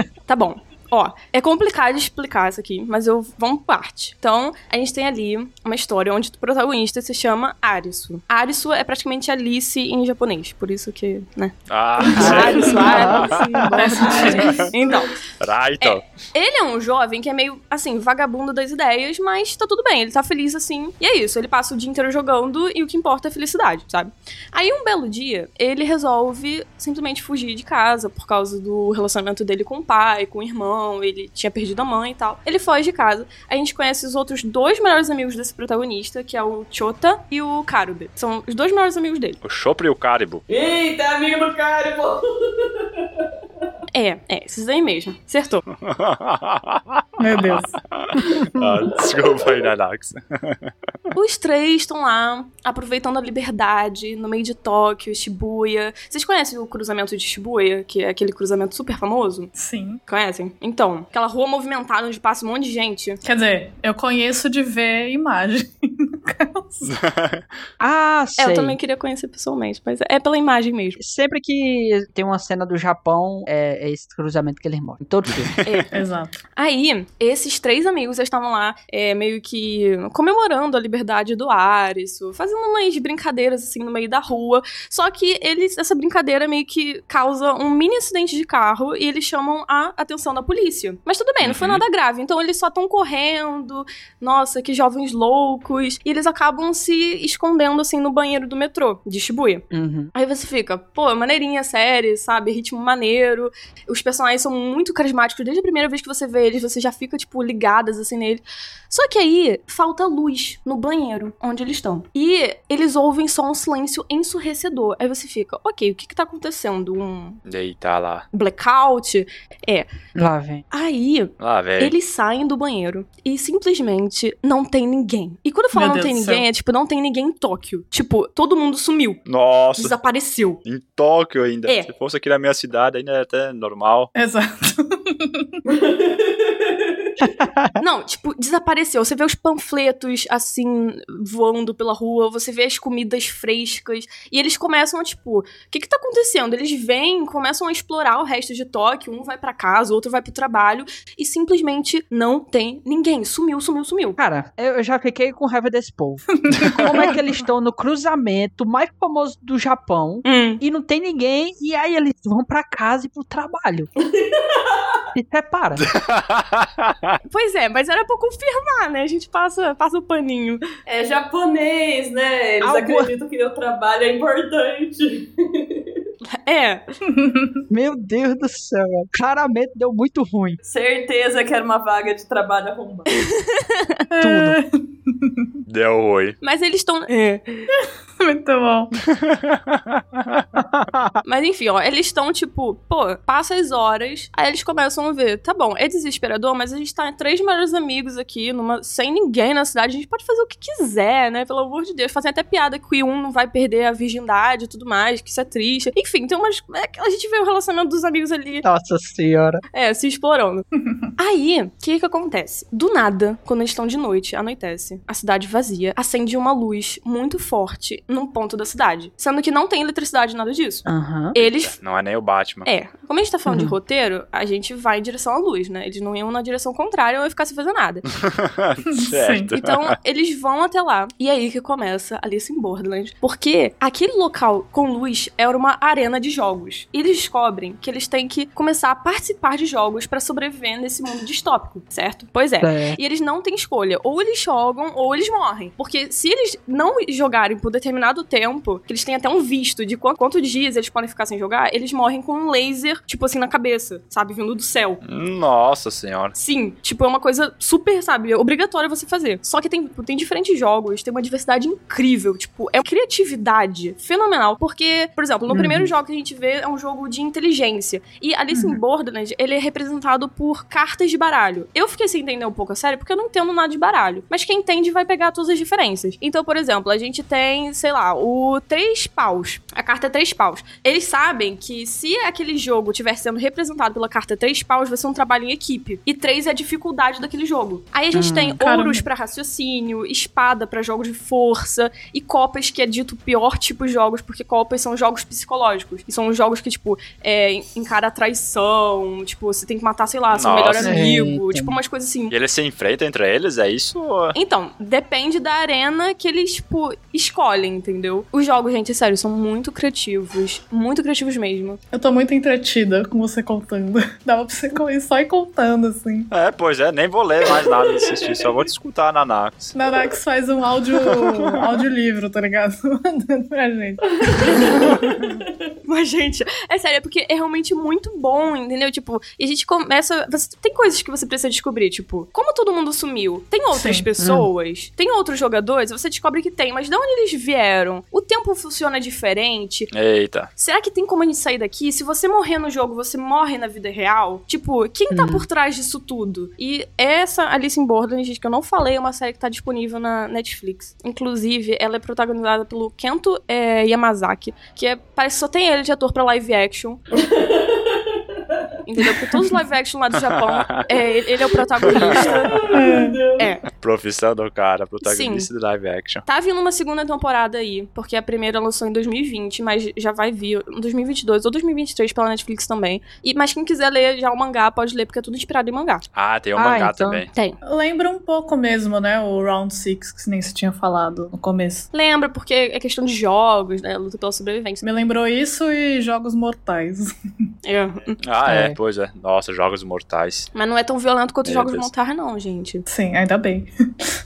Tá bom. Ó, é complicado de explicar isso aqui, mas eu vamos por parte. Então, a gente tem ali uma história onde o protagonista se chama Arisu. Arisu é praticamente Alice em japonês, por isso que, né? Ah, Arisu, Parece um Arisu. Então, right. ó. ele é um jovem que é meio, assim, vagabundo das ideias, mas tá tudo bem, ele tá feliz assim. E é isso, ele passa o dia inteiro jogando e o que importa é a felicidade, sabe? Aí um belo dia, ele resolve simplesmente fugir de casa por causa do relacionamento dele com o pai, com o irmão, ele tinha perdido a mãe e tal. Ele foge de casa. A gente conhece os outros dois melhores amigos desse protagonista, que é o Chota e o Karube. São os dois melhores amigos dele. O Chopre e o Caribo. Eita, é amigo do cara, pô. É, é, esses aí mesmo. Acertou. Meu Deus. Ah, desculpa aí, Nanax. Os três estão lá, aproveitando a liberdade, no meio de Tóquio, Shibuya. Vocês conhecem o cruzamento de Shibuya, que é aquele cruzamento super famoso? Sim. Conhecem? Então, aquela rua movimentada onde passa um monte de gente. Quer dizer, eu conheço de ver imagem. no caso. Ah, sei. É, eu também queria conhecer pessoalmente, mas é pela imagem mesmo. Sempre que tem uma cena do Japão, é, é esse cruzamento que eles morrem. Em todo filme. Exato. Aí, esses três amigos estavam lá, é, meio que comemorando a liberdade do ar, isso, fazendo umas brincadeiras assim no meio da rua. Só que eles, essa brincadeira meio que causa um mini acidente de carro e eles chamam a atenção da polícia. Mas tudo bem, não foi Uhum. nada grave. Então eles só estão correndo, nossa, que jovens loucos. E eles acabam se escondendo assim no banheiro do metrô de Shibuya. Uhum. Aí você fica, pô, é maneirinha a série, sabe? Ritmo maneiro. Os personagens são muito carismáticos. Desde a primeira vez que você vê eles, você já fica, tipo, ligadas assim nele. Só que aí falta luz no banheiro onde eles estão. E eles ouvem só um silêncio ensurdecedor. Aí você fica, ok, o que que tá acontecendo? Um Deita lá. blackout? Lá vem. Aí Lá, É. velho. eles saem do banheiro e simplesmente não tem ninguém. E quando eu falo não Meu Deus tem do céu. ninguém, é tipo, não tem ninguém em Tóquio. Tipo, todo mundo sumiu. Nossa, Desapareceu. em Tóquio ainda. É. Se fosse aqui na minha cidade, ainda é até normal. Exato. Não, tipo, desapareceu. Você vê os panfletos, assim, voando pela rua, você vê as comidas frescas. E eles começam a, tipo, o que que tá acontecendo? Eles vêm, começam a explorar o resto de Tóquio. Um vai pra casa, o outro vai pro trabalho. E simplesmente não tem ninguém. Sumiu, sumiu, sumiu. Cara, eu eu já fiquei com raiva desse povo. Como é que eles estão no cruzamento mais famoso do Japão Hum. e não tem ninguém, e aí eles vão pra casa e pro trabalho. Se separa. Pois é, mas era pra confirmar, né? A gente passa, passa o paninho. É japonês, né? Eles Algo- acreditam que o trabalho é importante. É. Meu Deus do céu, velho. claramente deu muito ruim Certeza que era uma vaga de trabalho arrombada. tudo. Deu oi. Mas eles estão. É. Muito bom. Mas enfim, ó, eles estão tipo, pô, passa as horas, aí eles começam a ver, tá bom, é desesperador, mas a gente tá em três melhores amigos aqui, numa, sem ninguém na cidade, a gente pode fazer o que quiser, né? Pelo amor de Deus, fazem até piada que um não vai perder a virgindade e tudo mais, que isso é triste. Enfim, tem umas. é que a gente vê o relacionamento dos amigos ali Nossa senhora. é, se explorando. Aí, o que que acontece? Do nada, quando eles estão de noite, anoitece, a cidade vazia, acende uma luz muito forte num ponto da cidade. Sendo que não tem eletricidade, nada disso. Aham. Eles Não é nem o Batman. é, como a gente tá falando Uhum. de roteiro, a gente vai em direção à luz, né? Eles não iam na direção contrária ou eu ficar sem fazer nada. certo. Então, eles vão até lá. E é aí que começa Alice in Borderland. Porque aquele local com luz era uma arena de jogos. E eles descobrem que eles têm que começar a participar de jogos pra sobreviver nesse mundo distópico, certo? Pois é. É. E eles não têm escolha. Ou eles jogam ou eles morrem. Porque se eles não jogarem por determinado tempo, que eles têm até um visto de quan- quantos dias eles podem ficar sem jogar, eles morrem com um laser, tipo assim, na cabeça, sabe? Vindo do céu. Nossa senhora. Sim, tipo, é uma coisa super, sabe, obrigatória você fazer. Só que tem, tem diferentes jogos, tem uma diversidade incrível, tipo, é uma criatividade fenomenal, porque, por exemplo, no Uhum. primeiro jogo que a gente vê é um jogo de inteligência. E Alice in Borderland, ele é representado por cartas de baralho. Eu fiquei sem entender um pouco a série, porque eu não entendo nada de baralho. Mas quem entende vai pegar todas as diferenças. Então, por exemplo, a gente tem, sei lá, o três paus. A carta é três paus. Eles sabem que se aquele jogo estiver sendo representado pela carta três paus, vai ser um trabalho em equipe. E três é a dificuldade daquele jogo. Aí a gente tem caramba. ouros pra raciocínio, espada pra jogos de força e copas, que é dito o pior tipo de jogos, porque copas são jogos psicológicos. E são jogos que, tipo, é, en- encara a traição, tipo, você tem que matar, sei lá, seu melhor Nossa. amigo, Eita. tipo, umas coisas assim. E eles se enfrentam entre eles, é isso? Então, depende da arena que eles, tipo, escolhem, entendeu? Os jogos, gente, é sério, são muito criativos. Muito criativos mesmo. Eu tô muito entretida com você contando. Dava pra você ir só ir contando, assim. É, pois é, nem vou ler mais nada desse assistir, só vou te escutar, Nanax. Nanax faz um áudio, audiolivro, tá ligado? Mandando pra gente. Mas, gente, é sério, é porque é realmente muito bom, entendeu? Tipo, e a gente começa. Você, tem coisas que você precisa descobrir, tipo, como todo mundo sumiu? Tem outras Sim. pessoas? Tem outros jogadores? Você descobre que tem, mas de onde eles vieram? O tempo funciona diferente? Eita. Será que tem como a gente sair daqui? Se você morrer no jogo, você morre na vida real? Tipo, quem tá por trás disso tudo? E essa Alice in Borderland, gente, que eu não falei, é uma série que tá disponível na Netflix. Inclusive, ela é protagonizada pelo Kento eh, Yamazaki, que é, parece que só tem ele de ator pra live action. Entendeu? Porque todos os live action lá do Japão, é, ele ele é o protagonista. É, Profissão do cara, protagonista de live action. Tá vindo uma segunda temporada aí, porque a primeira lançou em 2020, mas já vai vir em 2022 ou 2023 pela Netflix também. E, mas quem quiser ler já o mangá, pode ler, porque é tudo inspirado em mangá. Ah, tem o Ah, mangá então. também. Tem. Lembra um pouco mesmo, né? O Round Six que nem se tinha falado no começo. Lembra, porque é questão de jogos, né? Luta pela sobrevivência. Me lembrou isso e Jogos Mortais. É. Ah, é, É. pois é. Nossa, Jogos Mortais. Mas não é tão violento quanto Meu Jogos Deus. Mortais, não, gente. Sim, ainda bem.